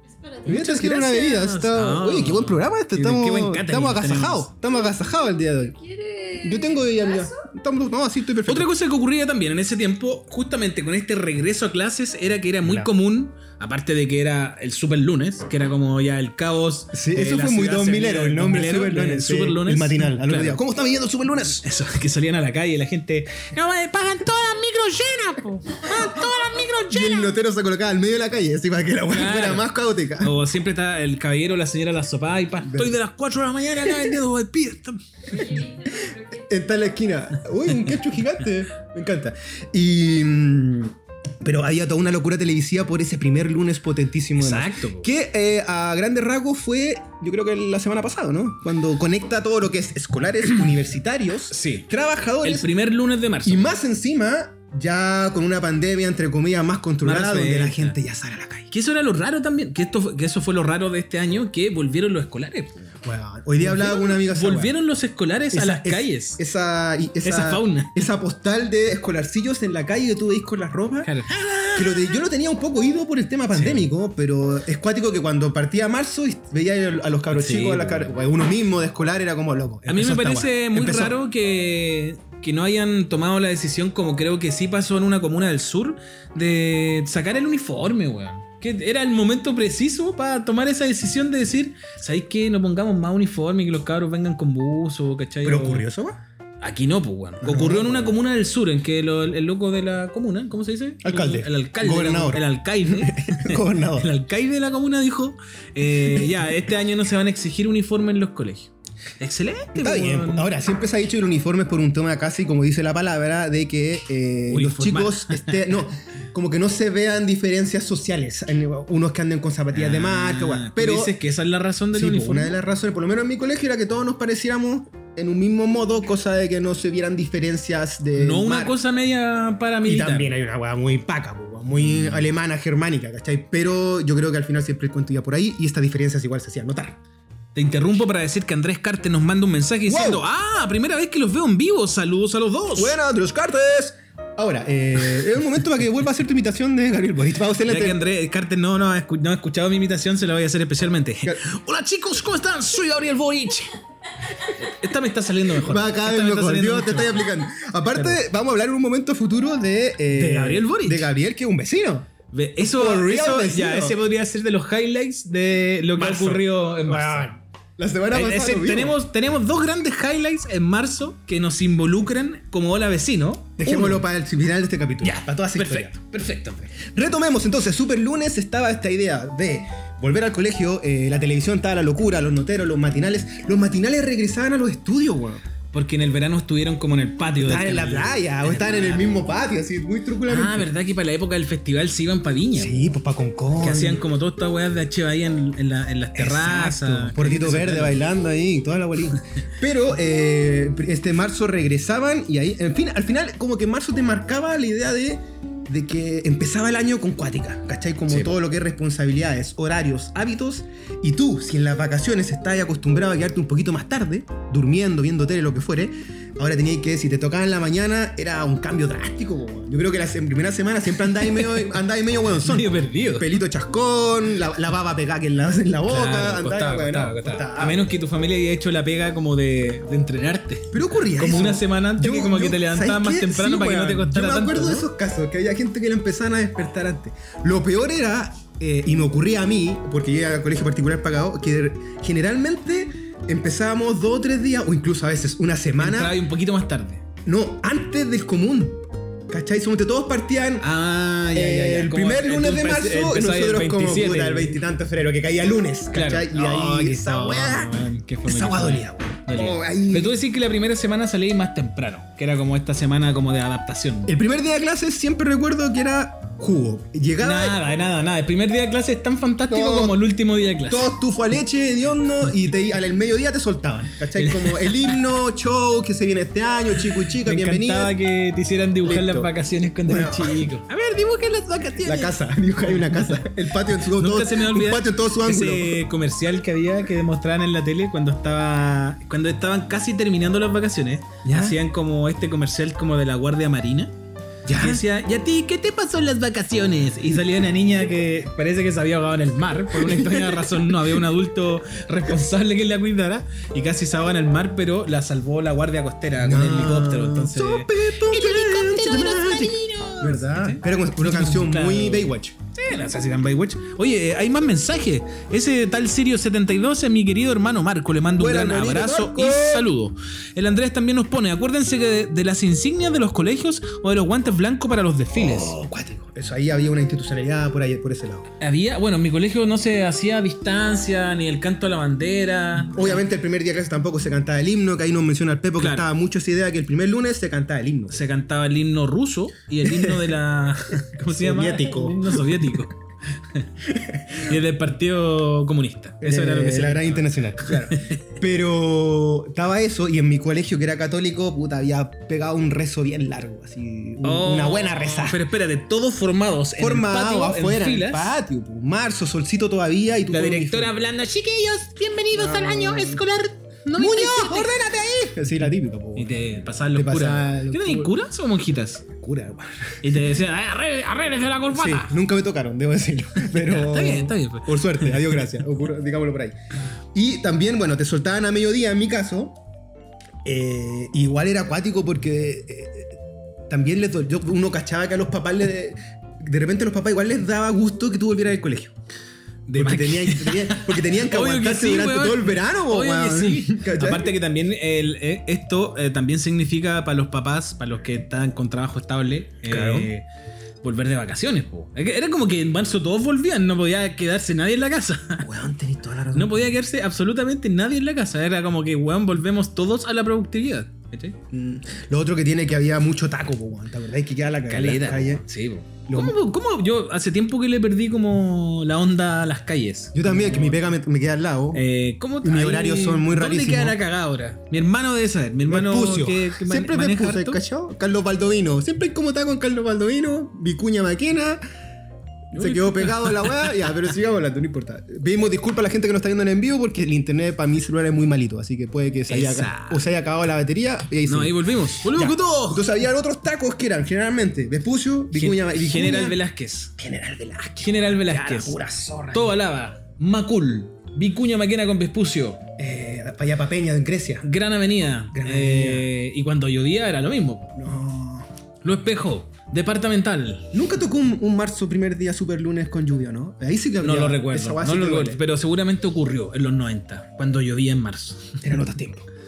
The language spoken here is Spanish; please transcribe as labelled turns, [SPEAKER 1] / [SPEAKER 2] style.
[SPEAKER 1] Mira,
[SPEAKER 2] Muchas
[SPEAKER 1] es que era una
[SPEAKER 2] gracias.
[SPEAKER 1] bebida. está-
[SPEAKER 2] Ah.
[SPEAKER 1] Oye, qué buen programa este.
[SPEAKER 2] Qué
[SPEAKER 1] Estamos,
[SPEAKER 2] buen catering
[SPEAKER 1] estamos agasajados.
[SPEAKER 2] tenemos.
[SPEAKER 1] Estamos agasajados el día de hoy.
[SPEAKER 3] ¿Quieres?
[SPEAKER 1] Yo tengo ella, mira. Estamos, no, así estoy perfecto.
[SPEAKER 2] Otra cosa que ocurría también en ese tiempo, justamente con este regreso a clases, era que era muy
[SPEAKER 1] Claro.
[SPEAKER 2] común, aparte de que era el super lunes, que era como ya el caos.
[SPEAKER 1] Sí,
[SPEAKER 2] eh,
[SPEAKER 1] eso
[SPEAKER 2] la
[SPEAKER 1] fue muy
[SPEAKER 2] ciudad
[SPEAKER 1] dos
[SPEAKER 2] se
[SPEAKER 1] milero,
[SPEAKER 2] veía
[SPEAKER 1] el nombre
[SPEAKER 2] dos milero,
[SPEAKER 1] Super Lunes.
[SPEAKER 2] el
[SPEAKER 1] sí,
[SPEAKER 2] super lunes.
[SPEAKER 1] El matinal, al otro
[SPEAKER 2] Claro.
[SPEAKER 1] día. ¿Cómo está viendo el Super Lunes?
[SPEAKER 2] Eso, que salían a la calle y la gente. No, eh, pagan todas las micros llenas, po. Pagan todas las micros
[SPEAKER 1] Y el
[SPEAKER 2] llenas.
[SPEAKER 1] lotero se colocaba al medio de la calle, así para que la buena
[SPEAKER 2] Claro. Oh.
[SPEAKER 1] fuera más caótica.
[SPEAKER 2] O siempre está el caballero, la señora, la sopa y pa. Estoy de las 4 de la mañana acá vendiendo de
[SPEAKER 1] Está en la esquina. Uy, un cacho gigante. Me encanta. Y. mm, Pero había toda una locura televisiva por ese primer lunes potentísimo. de marzo.
[SPEAKER 2] Exacto, po.
[SPEAKER 1] Que eh, a grandes rasgos fue, yo creo que la semana pasada, ¿no? Cuando conecta todo lo que es escolares, universitarios,
[SPEAKER 2] Sí. El
[SPEAKER 1] trabajadores
[SPEAKER 2] primer lunes de marzo.
[SPEAKER 1] y más encima, ya con una pandemia entre comillas más controlada,
[SPEAKER 2] Más
[SPEAKER 1] donde la
[SPEAKER 2] recta.
[SPEAKER 1] gente ya sale a la calle.
[SPEAKER 2] Que eso era lo raro también, que, esto, fue- que eso fue lo raro de este año, que volvieron los escolares. po.
[SPEAKER 1] Bueno, hoy día hablaba con una amiga esa weá.
[SPEAKER 2] Volvieron los escolares a
[SPEAKER 1] Esa-
[SPEAKER 2] las
[SPEAKER 1] es-
[SPEAKER 2] calles.
[SPEAKER 1] Esa, y- esa,
[SPEAKER 2] Esa fauna.
[SPEAKER 1] Esa postal de escolarcillos en la calle que tú veis con las ropas.
[SPEAKER 2] Claro.
[SPEAKER 1] Que lo de- yo lo tenía un poco ido por el tema pandémico, pero es cuático que cuando partía marzo y veía a los cabros
[SPEAKER 2] Sí,
[SPEAKER 1] chicos, a la
[SPEAKER 2] bueno.
[SPEAKER 1] cabra- uno mismo de escolar era como loco.
[SPEAKER 2] A mí
[SPEAKER 1] Empezó
[SPEAKER 2] me
[SPEAKER 1] esta
[SPEAKER 2] parece
[SPEAKER 1] weá.
[SPEAKER 2] muy
[SPEAKER 1] Empezó.
[SPEAKER 2] raro que, que no hayan tomado la decisión, como creo que sí pasó en una comuna del sur, de sacar el uniforme, weón. Que era el momento preciso para tomar esa decisión de decir, ¿sabéis qué? No pongamos más uniforme y que los cabros vengan con buzo, ¿cachai?
[SPEAKER 1] Pero
[SPEAKER 2] O-
[SPEAKER 1] ocurrió eso, weá.
[SPEAKER 2] Aquí no, pues, weón. Ocurrió en una comuna del sur, en que lo- el loco de la comuna, ¿cómo se dice?
[SPEAKER 1] Alcalde.
[SPEAKER 2] El, el alcalde.
[SPEAKER 1] Gobernador.
[SPEAKER 2] El alcalde.
[SPEAKER 1] Gobernador.
[SPEAKER 2] El alcaide de la comuna dijo: eh, Ya, este año no se van a exigir uniformes en los colegios. Excelente,
[SPEAKER 1] Está
[SPEAKER 2] weón.
[SPEAKER 1] bien. Ahora, siempre se ha dicho el uniforme es por un tema casi, como dice la palabra, de que eh, los
[SPEAKER 2] Uniformar.
[SPEAKER 1] chicos estén. No, como que no se vean diferencias sociales. En- Unos que anden con zapatillas de marca,
[SPEAKER 2] Ah,
[SPEAKER 1] weá.
[SPEAKER 2] ¿tú
[SPEAKER 1] Pero.
[SPEAKER 2] dices que esa es la razón del
[SPEAKER 1] Sí, pues,
[SPEAKER 2] uniforme.
[SPEAKER 1] una de las razones, por lo menos en mi colegio, era que todos nos pareciéramos en un mismo modo, cosa de que no se vieran diferencias de.
[SPEAKER 2] No una
[SPEAKER 1] marca.
[SPEAKER 2] cosa media
[SPEAKER 1] Y
[SPEAKER 2] paramilitar.
[SPEAKER 1] también hay una weá muy paca, po, weá, muy
[SPEAKER 2] Mm.
[SPEAKER 1] alemana, germánica, ¿cachai? Pero yo creo que al final siempre el cuento iba por ahí y estas diferencias igual se hacían notar.
[SPEAKER 2] Te interrumpo para decir que Andrés Carte nos manda un mensaje diciendo:
[SPEAKER 1] Wow.
[SPEAKER 2] Ah, primera vez que los veo en vivo. Saludos a los dos.
[SPEAKER 1] Buenas, los cartes. Ahora, eh, es un momento para que vuelva a hacer tu imitación de Gabriel Boric. Vamos a este hacer la
[SPEAKER 2] Ya que
[SPEAKER 1] entre-
[SPEAKER 2] Andrés Carter no, no, ha escu- no ha escuchado mi imitación, se la voy a hacer especialmente.
[SPEAKER 1] Claro.
[SPEAKER 2] Hola chicos, ¿cómo están? Soy Gabriel Boric. Esta me está saliendo mejor.
[SPEAKER 1] Va
[SPEAKER 2] Esta
[SPEAKER 1] cada vez
[SPEAKER 2] me está
[SPEAKER 1] mejor.
[SPEAKER 2] saliendo
[SPEAKER 1] Dios, te
[SPEAKER 2] mucho
[SPEAKER 1] estoy aplicando. Aparte, vamos a hablar en un momento futuro de. eh,
[SPEAKER 2] De Gabriel Boric.
[SPEAKER 1] De Gabriel, que es un vecino.
[SPEAKER 2] Ve, Eso,
[SPEAKER 1] For real,
[SPEAKER 2] eso-
[SPEAKER 1] vecino.
[SPEAKER 2] ya, ese podría ser de los highlights de lo que
[SPEAKER 1] Marzo.
[SPEAKER 2] ha ocurrido en marzo.
[SPEAKER 1] Weón, La semana
[SPEAKER 2] Es
[SPEAKER 1] pasada.
[SPEAKER 2] decir,
[SPEAKER 1] lo vimos.
[SPEAKER 2] tenemos, tenemos dos grandes highlights en marzo que nos involucran como hola vecino.
[SPEAKER 1] Dejémoslo
[SPEAKER 2] Uno.
[SPEAKER 1] para el final de este capítulo.
[SPEAKER 2] Ya,
[SPEAKER 1] para toda esa historia.
[SPEAKER 2] perfecto, perfecto.
[SPEAKER 1] Retomemos entonces, Super Lunes estaba esta idea de volver al colegio, eh, la televisión estaba la locura, los noteros, los matinales. Los matinales regresaban a los estudios, weón.
[SPEAKER 2] Porque en el verano estuvieron como en el patio. del
[SPEAKER 1] Estaban en la
[SPEAKER 2] Temuco.
[SPEAKER 1] playa o
[SPEAKER 2] el
[SPEAKER 1] estaban en el
[SPEAKER 2] patio.
[SPEAKER 1] mismo patio, así, muy truculamente.
[SPEAKER 2] Ah, ¿verdad que para la época del festival se iban para Viña?
[SPEAKER 1] sí, pues pa' con con.
[SPEAKER 2] Que hacían como todas estas weas de H ahí en, en la- en las terrazas.
[SPEAKER 1] Exacto, Portito verde bailando ahí, toda la bolita. Pero eh, este marzo regresaban y ahí, en fin, al final como que marzo te marcaba la idea de, de que empezaba el año con cuática, ¿cachai? Como
[SPEAKER 2] Sí.
[SPEAKER 1] todo lo que es responsabilidades, horarios, hábitos. Y tú, si en las vacaciones estás acostumbrado a quedarte un poquito más tarde, durmiendo, viendo tele, lo que fuere, ahora tenías que, si te tocaba en la mañana, era un cambio drástico. po, weón. Yo creo que las en primera semana siempre andáis medio, andáis medio
[SPEAKER 2] Son
[SPEAKER 1] hueonzón.
[SPEAKER 2] medio perdidos.
[SPEAKER 1] Pelito chascón, la, la baba pegada que en la, en la boca.
[SPEAKER 2] Claro,
[SPEAKER 1] andaba,
[SPEAKER 2] costaba,
[SPEAKER 1] bueno,
[SPEAKER 2] costaba, costaba.
[SPEAKER 1] costaba. Ah,
[SPEAKER 2] A menos que tu familia haya hecho la pega como de, de entrenarte.
[SPEAKER 1] Pero ocurría
[SPEAKER 2] Como
[SPEAKER 1] eso.
[SPEAKER 2] una semana antes que como que te levantabas
[SPEAKER 1] ¿sabes
[SPEAKER 2] más
[SPEAKER 1] qué?
[SPEAKER 2] temprano para que no te
[SPEAKER 1] weón.
[SPEAKER 2] costara
[SPEAKER 1] Yo me
[SPEAKER 2] tanto,
[SPEAKER 1] acuerdo de
[SPEAKER 2] ¿no?
[SPEAKER 1] esos casos, que había gente que la empezaban a despertar antes. Lo peor era, eh, y me ocurría a mí, porque yo era al colegio particular pagado, que generalmente empezábamos dos o tres días, o incluso a veces una semana,
[SPEAKER 2] Entraba ahí un poquito más tarde.
[SPEAKER 1] no, antes del común. ¿Cachai? Somos que todos partían
[SPEAKER 2] Ah, ya, ya, ya.
[SPEAKER 1] el
[SPEAKER 2] Como
[SPEAKER 1] primer
[SPEAKER 2] el-
[SPEAKER 1] lunes de
[SPEAKER 2] empe-
[SPEAKER 1] marzo,
[SPEAKER 2] empezó ahí el
[SPEAKER 1] nosotros como
[SPEAKER 2] 27.
[SPEAKER 1] puta, el veintitantos de febrero, que caía lunes,
[SPEAKER 2] Claro.
[SPEAKER 1] ¿cachai?
[SPEAKER 2] Oh,
[SPEAKER 1] y ahí
[SPEAKER 2] qué
[SPEAKER 1] esa
[SPEAKER 2] sabor,
[SPEAKER 1] weá.
[SPEAKER 2] man, qué fome,
[SPEAKER 1] Esa
[SPEAKER 2] qué
[SPEAKER 1] weá
[SPEAKER 2] fome.
[SPEAKER 1] dolía, weón.
[SPEAKER 2] Dolía.
[SPEAKER 1] Oh, ahí-
[SPEAKER 2] Pero tú decís que la primera semana salí más temprano, que era como esta semana como de adaptación.
[SPEAKER 1] El primer día de clases siempre recuerdo que era jugo. Llegaba
[SPEAKER 2] Nada, nada, nada. El primer día de clase es tan fantástico
[SPEAKER 1] Todo-
[SPEAKER 2] como el último día de clase.
[SPEAKER 1] todo tufo a leche, hediondo, y te, al mediodía te soltaban. ¿Cachai? Como el himno, show, que se viene este año, chico y chica,
[SPEAKER 2] Me
[SPEAKER 1] bienvenidos.
[SPEAKER 2] encantaba que te hicieran dibujar
[SPEAKER 1] Listo.
[SPEAKER 2] las vacaciones cuando eras
[SPEAKER 1] Bueno.
[SPEAKER 2] chico.
[SPEAKER 1] A ver, dibujen las vacaciones. La casa, dibuja ahí una casa. El patio en su
[SPEAKER 2] Nunca
[SPEAKER 1] todo,
[SPEAKER 2] se me va a
[SPEAKER 1] un
[SPEAKER 2] olvidar
[SPEAKER 1] patio en todo su ángulo.
[SPEAKER 2] ese comercial que había que demostraban en la tele cuando estaba cuando estaban casi terminando las vacaciones.
[SPEAKER 1] ¿Ya?
[SPEAKER 2] Hacían como este comercial como de la Guardia Marina.
[SPEAKER 1] Ya.
[SPEAKER 2] Y decía, ¿y a ti qué te pasó en las vacaciones? Y salía una niña que parece que se había ahogado en el mar. Por una extraña razón no había un adulto responsable que la cuidara. Y casi se ahogaba en el mar, pero la salvó la guardia costera con el
[SPEAKER 1] No.
[SPEAKER 2] helicóptero. Entonces...
[SPEAKER 1] Sope, pope, magic. ¿Verdad? Era como una canción muy
[SPEAKER 2] Claro.
[SPEAKER 1] Baywatch.
[SPEAKER 2] Sí, la Assassin's Baywatch. Oye, eh, hay más mensajes. Ese tal Sirio72 es eh, mi querido hermano Marco. Le mando un
[SPEAKER 1] Buena,
[SPEAKER 2] gran
[SPEAKER 1] hermanito
[SPEAKER 2] abrazo
[SPEAKER 1] Marco.
[SPEAKER 2] y saludo. El Andrés también nos pone: acuérdense que de, de las insignias de los colegios o de los guantes blancos para los desfiles.
[SPEAKER 1] Oh, cuático. Eso ahí había una institucionalidad por ahí, por ese lado.
[SPEAKER 2] Había, bueno, en mi colegio no se hacía a distancia, ni el canto a la bandera.
[SPEAKER 1] Obviamente el primer día de clase tampoco se cantaba el himno, que ahí nos menciona el Pepo que
[SPEAKER 2] Claro.
[SPEAKER 1] estaba mucho esa idea que el primer lunes se cantaba el himno.
[SPEAKER 2] Se cantaba el himno ruso y el himno de la. ¿Cómo se llama?
[SPEAKER 1] Soviético.
[SPEAKER 2] El himno soviético. y el del Partido Comunista. Eso era lo que
[SPEAKER 1] Eh,
[SPEAKER 2] se
[SPEAKER 1] La gran
[SPEAKER 2] cantaba.
[SPEAKER 1] internacional, claro. Pero estaba eso, y en mi colegio que era católico, puta, había pegado un rezo bien largo, así. un-
[SPEAKER 2] Oh,
[SPEAKER 1] una buena reza.
[SPEAKER 2] Pero espérate, todos formados en
[SPEAKER 1] Forma
[SPEAKER 2] el patio, en
[SPEAKER 1] afuera, en el
[SPEAKER 2] filas.
[SPEAKER 1] patio, pu, marzo, solcito todavía, y tú
[SPEAKER 2] la
[SPEAKER 1] con
[SPEAKER 2] directora
[SPEAKER 1] uniforme.
[SPEAKER 2] hablando, chiquillos, bienvenidos al año escolar. No
[SPEAKER 1] Ah. ¡Muñoz, ordénate ahí! Sí, la típica, po.
[SPEAKER 2] Y te pasaban
[SPEAKER 1] Te
[SPEAKER 2] los
[SPEAKER 1] pasaban
[SPEAKER 2] curas.
[SPEAKER 1] los
[SPEAKER 2] ¿Qué tenían
[SPEAKER 1] curas.
[SPEAKER 2] curas o monjitas?
[SPEAKER 1] Cura, weón.
[SPEAKER 2] Y te decían, "Ah, "Ay, arre- arréglese la
[SPEAKER 1] Sí,
[SPEAKER 2] corbata.
[SPEAKER 1] nunca me tocaron, debo decirlo. Pero.
[SPEAKER 2] Está bien, está bien, pues.
[SPEAKER 1] Por suerte, adiós, gracias. Ocurre- digámoslo por ahí. Y también, bueno, te soltaban a mediodía en mi caso. Eh, igual era acuático porque eh, también les dol- yo- uno cachaba que a los papás les. De repente a los papás igual les daba gusto que tú volvieras al colegio.
[SPEAKER 2] De
[SPEAKER 1] porque,
[SPEAKER 2] más que-
[SPEAKER 1] tenían, tenían- porque tenían que
[SPEAKER 2] Obvio que
[SPEAKER 1] aguantarse
[SPEAKER 2] sí,
[SPEAKER 1] durante
[SPEAKER 2] weón.
[SPEAKER 1] todo el verano, po,
[SPEAKER 2] Obvio que
[SPEAKER 1] weón.
[SPEAKER 2] sí.
[SPEAKER 1] ¿Cachai?
[SPEAKER 2] Aparte que también el- eh, esto eh, también significa para los papás, para los que están con trabajo estable, eh,
[SPEAKER 1] Claro.
[SPEAKER 2] volver de vacaciones. po. Es que Era como que en marzo todos volvían, no podía quedarse nadie en la casa.
[SPEAKER 1] Weón, tenés toda la razón.
[SPEAKER 2] No podía quedarse absolutamente nadie en la casa. Era como que, weón, volvemos todos a la productividad. ¿cachai?
[SPEAKER 1] Mm, Lo otro que tiene que había mucho taco, po, weón. ¿Te acordás que queda la
[SPEAKER 2] Caleta.
[SPEAKER 1] calle?
[SPEAKER 2] Sí, po.
[SPEAKER 1] Lo-
[SPEAKER 2] ¿Cómo, cómo yo hace tiempo que le perdí como la onda a las calles?
[SPEAKER 1] Yo también, que mi pega me, me queda al lado.
[SPEAKER 2] Eh, ¿cómo
[SPEAKER 1] Y mis
[SPEAKER 2] ahí-
[SPEAKER 1] horarios son muy
[SPEAKER 2] ¿Dónde
[SPEAKER 1] rarísimos.
[SPEAKER 2] queda la cagada ahora? Mi hermano debe saber. Mi hermano
[SPEAKER 1] Merpucio.
[SPEAKER 2] que, que mane-
[SPEAKER 1] Siempre
[SPEAKER 2] maneja
[SPEAKER 1] Merpucio,
[SPEAKER 2] harto.
[SPEAKER 1] ¿cachado? Carlos Baldovino. Siempre hay como está con Carlos Baldovino, Vicuña Maquena. Se
[SPEAKER 2] Uy,
[SPEAKER 1] quedó pegado a la weá. Ya, pero sigamos hablando, no importa. Pedimos disculpas a la gente que nos está viendo en vivo porque el internet para mi celular es muy malito. Así que puede que se haya,
[SPEAKER 2] Exacto.
[SPEAKER 1] o se haya acabado la batería. Y ahí
[SPEAKER 2] No,
[SPEAKER 1] sí.
[SPEAKER 2] ahí volvimos. ¡Volvimos
[SPEAKER 1] Ya.
[SPEAKER 2] con todo!
[SPEAKER 1] Entonces había otros tacos que eran generalmente Vespucio, Vicuña
[SPEAKER 2] Gen-
[SPEAKER 1] Maquena.
[SPEAKER 2] General Velázquez.
[SPEAKER 1] General Velázquez.
[SPEAKER 2] General
[SPEAKER 1] Ya, la
[SPEAKER 2] Velázquez.
[SPEAKER 1] pura zorra.
[SPEAKER 2] Todo Lava. Macul. Vicuña Maquena con Vespucio.
[SPEAKER 1] Eh, para allá, para Peña, en Grecia.
[SPEAKER 2] Gran Avenida.
[SPEAKER 1] Gran
[SPEAKER 2] Eh, Y cuando llovía era lo mismo. po.
[SPEAKER 1] No.
[SPEAKER 2] Lo Espejo. Departamental.
[SPEAKER 1] Nunca tocó un, un marzo primer día super lunes con lluvia, ¿no? Ahí sí que
[SPEAKER 2] No lo
[SPEAKER 1] había- esa
[SPEAKER 2] recuerdo.
[SPEAKER 1] weá
[SPEAKER 2] No
[SPEAKER 1] sí
[SPEAKER 2] lo
[SPEAKER 1] que
[SPEAKER 2] recuerdo.
[SPEAKER 1] duele.
[SPEAKER 2] Pero seguramente ocurrió en los 90, cuando llovía en marzo.
[SPEAKER 1] Eran otros tiempos.